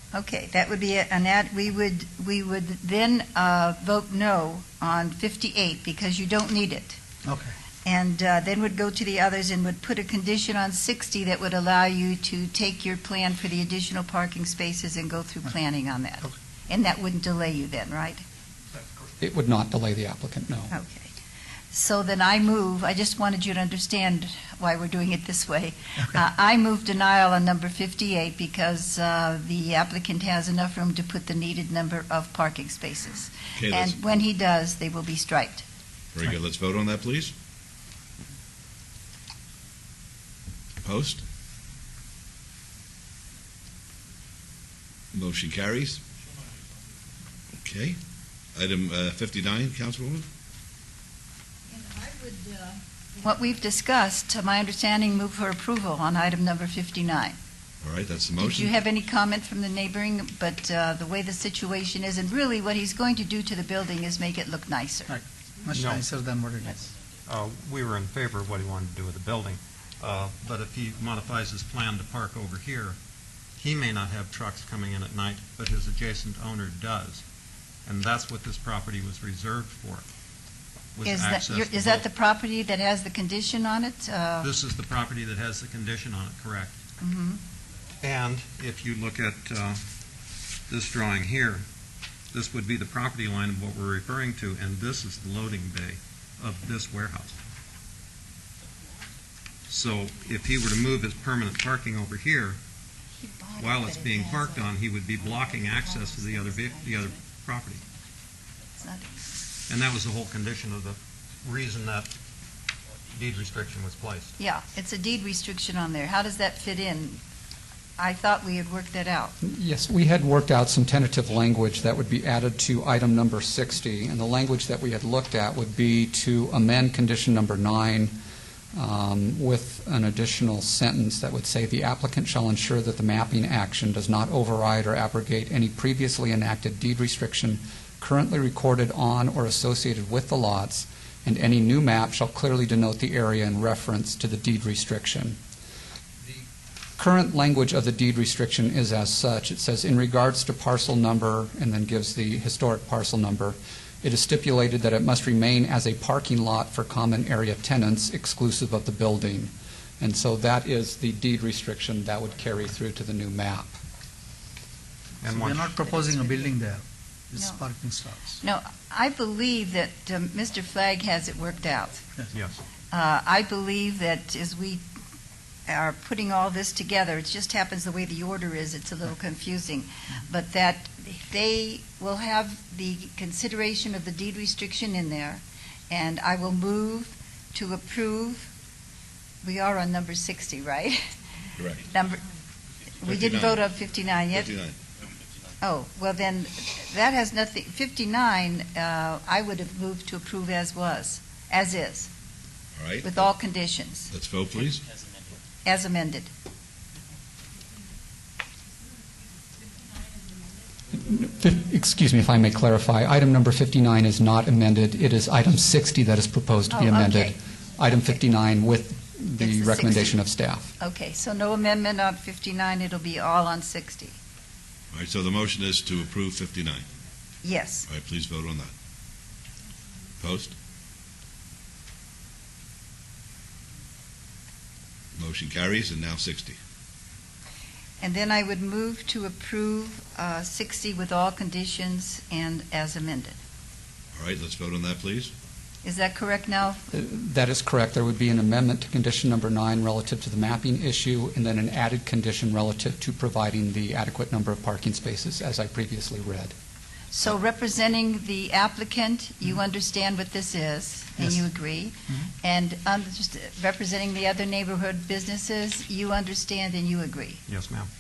Okay, that would be it. an ad, we would, we would then uh, vote no on 58 because you don't need it. Okay. And uh, then would go to the others and would put a condition on 60 that would allow you to take your plan for the additional parking spaces and go through planning on that. Okay. And that wouldn't delay you then, right? It would not delay the applicant, no. Okay. So then I move, I just wanted you to understand why we're doing it this way. Uh, I move denial on number 58 because uh, the applicant has enough room to put the needed number of parking spaces. Okay, And let's, when he does, they will be striped. very good. Let's vote on that, please. Post? Motion carries. Okay. Item uh, 59, Councilwoman? What we've discussed, to my understanding, move for approval on item number 59. All right, that's the Did you motion. have any comment from the neighboring, but uh, the way the situation is, and really what he's going to do to the building is make it look nicer. Much No. nicer than what it is. Uh, We were in favor of what he wanted to do with the building, Uh, but if he modifies his plan to park over here, he may not have trucks coming in at night, but his adjacent owner does. And that's what this property was reserved for, was Is access that, to you're- is that the property that has the condition on it? Uh, both. This is the property that has the condition on it, correct? mhm. And if you look at uh, this drawing here, this would be the property line of what we're referring to, and this is the loading bay of this warehouse. So if he were to move his permanent parking over here, while it's being parked on, he would be blocking access to the other, ve- the other property. It's not- And that was the whole condition of the reason that deed restriction was placed. Yeah, it's a deed restriction on there. How does that fit in? I thought we had worked that out. Yes, we had worked out some tentative language that would be added to item number 60, and the language that we had looked at would be to amend condition number nine um, with an additional sentence that would say, "The applicant shall ensure that the mapping action does not override or abrogate any previously enacted deed restriction currently recorded on or associated with the lots, and any new map shall clearly denote the area in reference to the deed restriction." current language of the deed restriction is as such. It says, in regards to parcel number, and then gives the historic parcel number, it is stipulated that it must remain as a parking lot for common area tenants exclusive of the building. And so that is the deed restriction that would carry through to the new map. So And We're once- not proposing a building there. It's No. parking stalls. I believe that um, Mr. Flagg has it worked out. Yes. Uh, I believe that as we are putting all this together, it just happens the way the order is, it's a little confusing, but that they will have the consideration of the deed restriction in there, and I will move to approve, we are on number 60, right? Correct. Number, we didn't 59. vote on 59 yet? 59. Oh, well then, that has nothing, 59, uh, I would have moved to approve as was, as is, All right, with all conditions. let's vote, please. As amended. Fif- Excuse me if I may clarify, item number 59 is not amended, it is item 60 that is proposed to be Oh, okay. amended. Item Okay. 59 with It's the the 60. recommendation of staff. Okay, so no amendment on 59, it'll be all on 60. All right, so the motion is to approve 59. Yes. All right, please vote on that. Post? Motion carries, and now 60. And then I would move to approve uh, 60 with all conditions and as amended. All right, let's vote on that, please. Is that correct now? That is correct. There would be an amendment to condition number nine relative to the mapping issue, and then an added condition relative to providing the adequate number of parking spaces, as I previously read. So Uh, representing the applicant, mm-hmm. you understand what this is, and Yes. you agree? And um, just representing the other neighborhood businesses, you understand and you agree? Yes, ma'am.